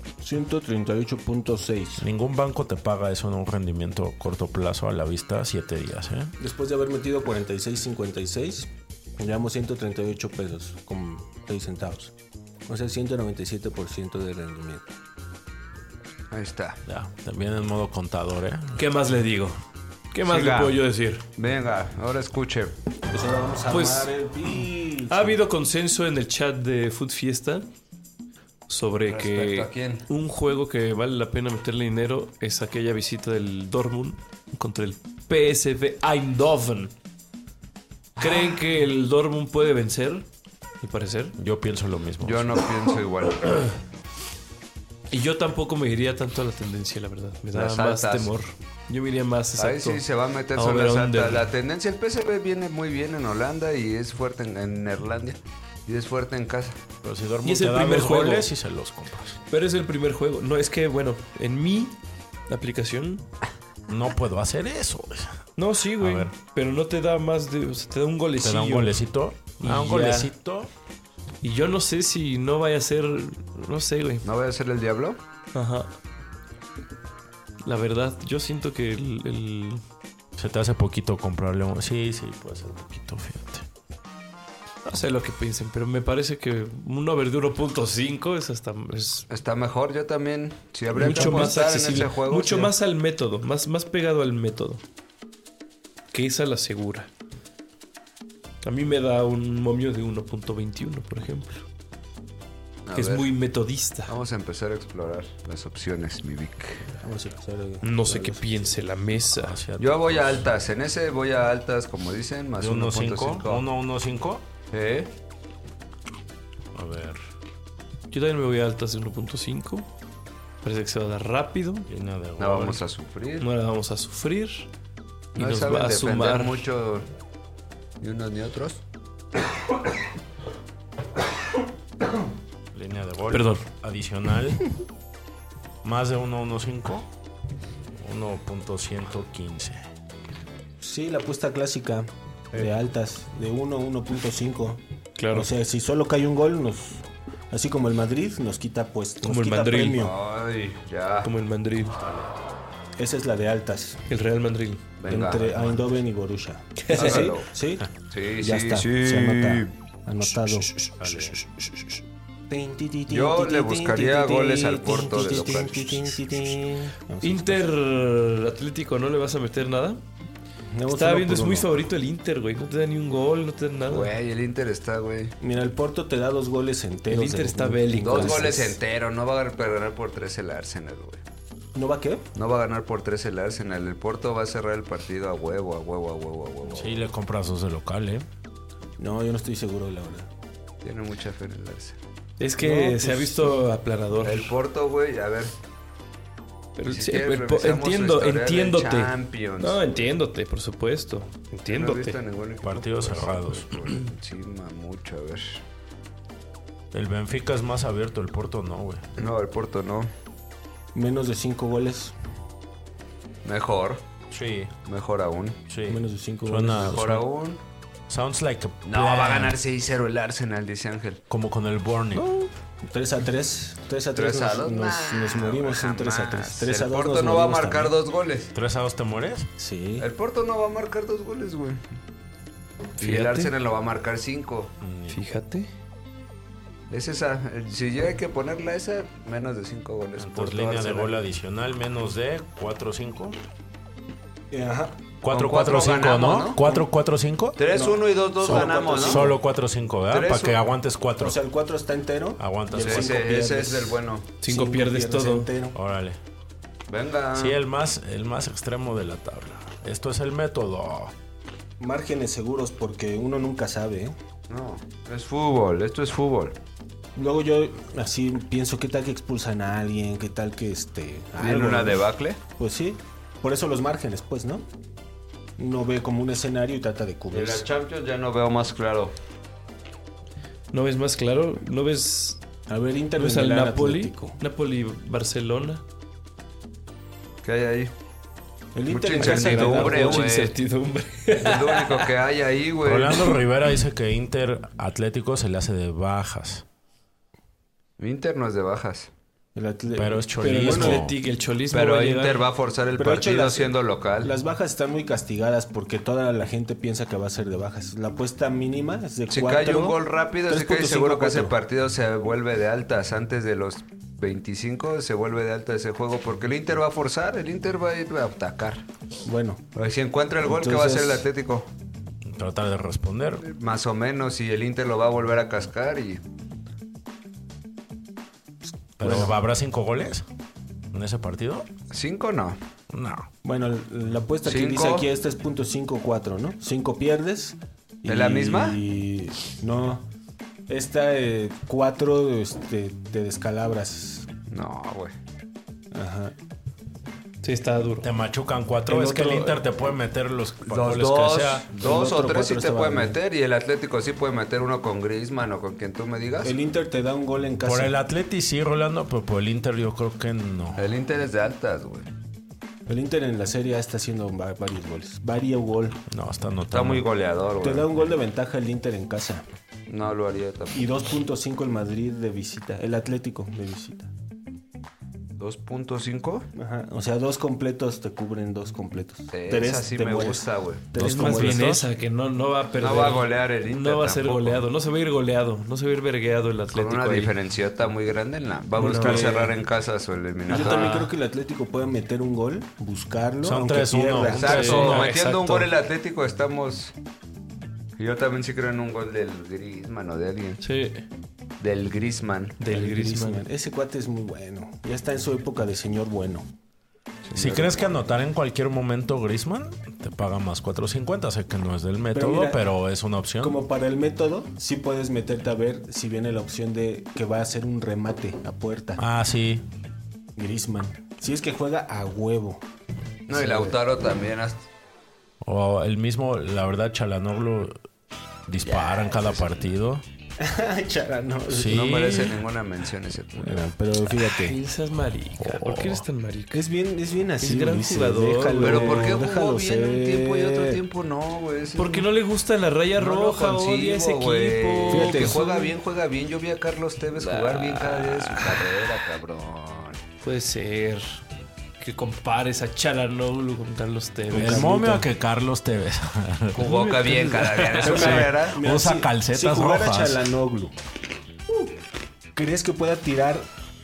138.6. Ningún banco te paga eso en un rendimiento a corto plazo a la vista, 7 días, ¿eh? Después de haber metido 46.56, llevamos 138 pesos con 6 centavos. O sea, 197% de rendimiento. Ahí está. Ya, también en modo contador, ¿eh? ¿Qué más le digo? ¿Qué más Siga. le puedo yo decir? Venga, ahora escuche. Pues ahora vamos a Pues, armar el pitch. Ha habido consenso en el chat de Food Fiesta sobre que ¿Respecto a quién? un juego que vale la pena meterle dinero es aquella visita del Dortmund contra el PSV Eindhoven. ¿Creen que el Dortmund puede vencer? Al parecer. Yo pienso lo mismo. Yo no pienso igual. Y yo tampoco me iría tanto a la tendencia, la verdad. Me da Las más altas. temor. Yo me iría más exacto. Ahí sí se va a meter A son las over-under. altas. La tendencia, el PSV viene muy bien en Holanda y es fuerte en, en Irlanda y es fuerte en casa. Pero si Dortmund Y es te el da primer dos juego. goles y se los compras. Pero es el primer juego. No, es que, bueno, en mi aplicación No puedo hacer eso. No, sí, güey. A ver. Pero no te da más de. O sea, te da un Te golecillo. da un golecito. Y Ah, un ya. golecito. Y yo no sé si no vaya a ser. No sé, güey. ¿No voy a ser el diablo? Ajá. La verdad, yo siento que el. el- Se te hace poquito comprarle un... Sí, sí, puede ser poquito, fíjate. No sé lo que piensen, pero me parece que un over de 1.5 es hasta. es Está mejor, yo también. Si habría que mucho más apostar en accesible. ese juego. mucho sí. más al método. Más, más pegado al método. Que es a la segura. A mí me da un momio de 1.21, por ejemplo. A que es ver. muy metodista. Vamos a empezar a explorar las opciones, mi Vic. Vamos a empezar. a- No sé qué piense la mesa. Yo voy pues. a altas. En ese voy a altas, como dicen, más De 1.5. 1.5. 1.15. ¿Eh? A ver. Yo también me voy a altas de 1.5. Parece que se va a dar rápido. Llena de No gol. vamos a sufrir. No la vamos a sufrir. Y no nos saben va a defender sumar. mucho ni unos ni otros. Línea de gol. Perdón. Adicional. más de 1.15. 1.115. Sí, la apuesta clásica de altas, de 1 1.5. Claro. O sea, si solo cae un gol, nos, así como el Madrid, nos quita pues Como nos el quita Madrid. Ah. premio. Ay, ya. Como el Madrid. Esa es la de altas. El Real Madrid. Venga. Entre Eindhoven y Borussia. ¿Sí? Hágalo. ¿Sí? Sí, Ya sí, está. sí. Se anota. Anotado. Yo le buscaría goles al Porto de local. Inter Atlético, ¿no le vas a meter nada? No, Estaba solo viendo, por es muy uno. favorito el Inter, güey. No te da ni un gol, no te da nada. Güey, el Inter está, güey. Mira, el Porto te da dos goles enteros. El Inter de- está bélico. Dos Entonces- goles enteros. No va a ganar por tres el Arsenal, güey. ¿No va qué? No va a ganar por tres el Arsenal. El Porto va a cerrar el partido a huevo, a huevo, a huevo, a huevo. Sí, le compras dos de local, ¿eh? No, yo no estoy seguro de la verdad. Tiene mucha fe en el Arsenal. Es que No, pues, se ha visto aplanador. El Porto, güey, a ver. Pero Ni sí, siquiera pero revisamos su entiendo, historial en entiéndote. Champions. No, entiéndote, por supuesto. No he visto Entiéndote. ningún equipo Partidos por- cerrados. por Encima mucho, a ver. El Benfica es más abierto, el Porto no, güey. No, el Porto no. Menos de cinco goles. Mejor. Sí, Mejor aún. sí. Menos de cinco Suena. Mejor suena- aún. Sounds like a No, va a plan. ganar 6-0 el Arsenal, dice Ángel. Como con el Burnley. 3 a 3. 3 a 3. Tres a nos, dos, nos- nah, nos movimos en jamás. 3 a 3. 3 a El 2. Porto no va a marcar dos goles. ¿Tres a dos te mueres? Sí. El Porto no va a marcar dos goles, güey. Y el Fíjate. Arsenal lo va a marcar cinco. Fíjate. Es esa. eh, Si yo hay que ponerla esa, menos de cinco goles. Entonces, Porto, línea de Arsenal. gol adicional, menos de 4-5. Ajá. 4-4-5, ganamos, ¿no? ¿no? 4-4-5. 3-1 y 2-2 Solo ganamos, ¿no? Solo 4-5, ¿verdad? Tres, Para que uno. aguantes 4. O sea, el 4 está entero. Aguanta, Y el Sí, cinco cinco ese, ese pierdes. es el bueno. Cinco Cinco pierdes todo. entero. Órale. Venga. Sí, el más, el más extremo de la tabla. Esto es el método. Márgenes seguros porque uno nunca sabe. ¿eh? No, es fútbol. Esto es fútbol. Luego yo así pienso, ¿qué tal que expulsan a alguien? ¿Qué tal que este... ¿Viene algo, una ¿no? debacle? Pues sí. Por eso los márgenes, pues, ¿no? Uno ve como un escenario y trata De de la cubrirse. Champions ya no veo más claro. ¿No ves más claro? ¿No ves, A ver, Inter no ves al Milán, Napoli? Atlético. Napoli-Barcelona. ¿Qué hay ahí? El Mucha Inter regresa a incertidumbre, ganar, Hombre, ¿no? Mucha güey. incertidumbre. Es lo único que hay ahí, güey. Rolando Rivera dice que Inter Atlético se le hace de bajas. Inter no es de bajas. El Atle- Pero es Pero el cholismo. Atlético, el cholismo Pero va a llegar. Inter va a forzar el Pero de hecho, partido las- siendo local. Las bajas están muy castigadas porque toda la gente piensa que va a ser de bajas. La apuesta mínima es de Si cuatro, cae un gol rápido, estoy casi 3.54. seguro que ese partido se vuelve de altas. Antes de los 25 se vuelve de alta ese juego porque el Inter va a forzar, el Inter va a ir a atacar. Pues Bueno, Si encuentra el gol, ¿qué va a hacer el Atlético? Tratar de responder. Más o menos, y el Inter lo va a volver a cascar y Pero ¿habrá cinco goles en ese partido? cinco no. No. bueno, la apuesta que Cinco. dice aquí esta es .54, ¿no? 5 pierdes. ¿Es la misma? Y no. Esta 4 este, te descalabras. No, güey. Ajá. Sí, está duro. Te machucan cuatro. El es que otro- el Inter te puede meter los Dos, goles dos, que sea. dos El o otro tres sí cuatro te estaba puede bien. meter y el Atlético sí puede meter uno con Griezmann o con quien tú me digas. El El, Inter te da un gol en casa. Por el Atleti sí, Rolando, pero por el Inter yo creo que no. Inter es de altas, güey. El Inter en la Serie A está haciendo va- varios goles. Vario gol. No, está anotando. Está muy goleador, Te da güey. un gol de ventaja el Inter en casa. No lo haría tampoco. Y 2.5 el Madrid de visita. El Atlético de visita. 2.5. Ajá. O sea, dos completos te cubren dos completos. Esa sí te me mueres. gusta, güey. Tres es más como bien estos. esa, que no, no va a perder. va a golear el Inter No va a ser tampoco. goleado. No se va a ir goleado. No se va a ir vergueado el Con Atlético. una ahí. diferenciota muy grande en la. Va a Bueno, buscar eh, cerrar en casa su Yo eliminatoria. también creo que el Atlético puede meter un gol, buscarlo. Son aunque 3-1, pierda. un Exacto, Sí, no, metiendo un exacto. gol el Atlético estamos. Yo también sí creo en un gol del Griezmann o de alguien. Sí. Del Grisman. Del Griezmann. Griezmann. Ese cuate es muy bueno. Ya está en su época de señor bueno. Si crees que anotar en cualquier momento Grisman, te paga más 4.50. Sé que no es del método, pero, mira, es una opción. Como para el método, sí puedes meterte a ver si viene la opción de que va a hacer un remate a puerta. Ah, sí. Grisman. Si es que juega a huevo. No, y Lautaro también. hasta- O el mismo, la verdad, Chalanoglu disparan cada partido. Chara, no. Sí. No merece ninguna mención ese culo. Mira, Pero fíjate. Ay, seas marica. ¿Por qué eres tan marica? Es bien, es bien así. Es gran jugador, Pero ¿por qué jugó déjalo bien un ser. tiempo y otro tiempo no, güey? Ese- Porque no le gusta la raya No lo roja, concibo, odia ese güey. equipo. Fíjate, que Pues, juega bien, juega bien. Yo vi a Carlos Tevez jugar bien cada día de su carrera, cabrón. Puede ser que compares a Chalanoglu con Carlos Tevez. El momio a que Carlos te ves. Jugó que bien cada día de su carrera. Mira, Usa si- calcetas si jugara rojas. Chalanoglu, uh, ¿crees que pueda tirar,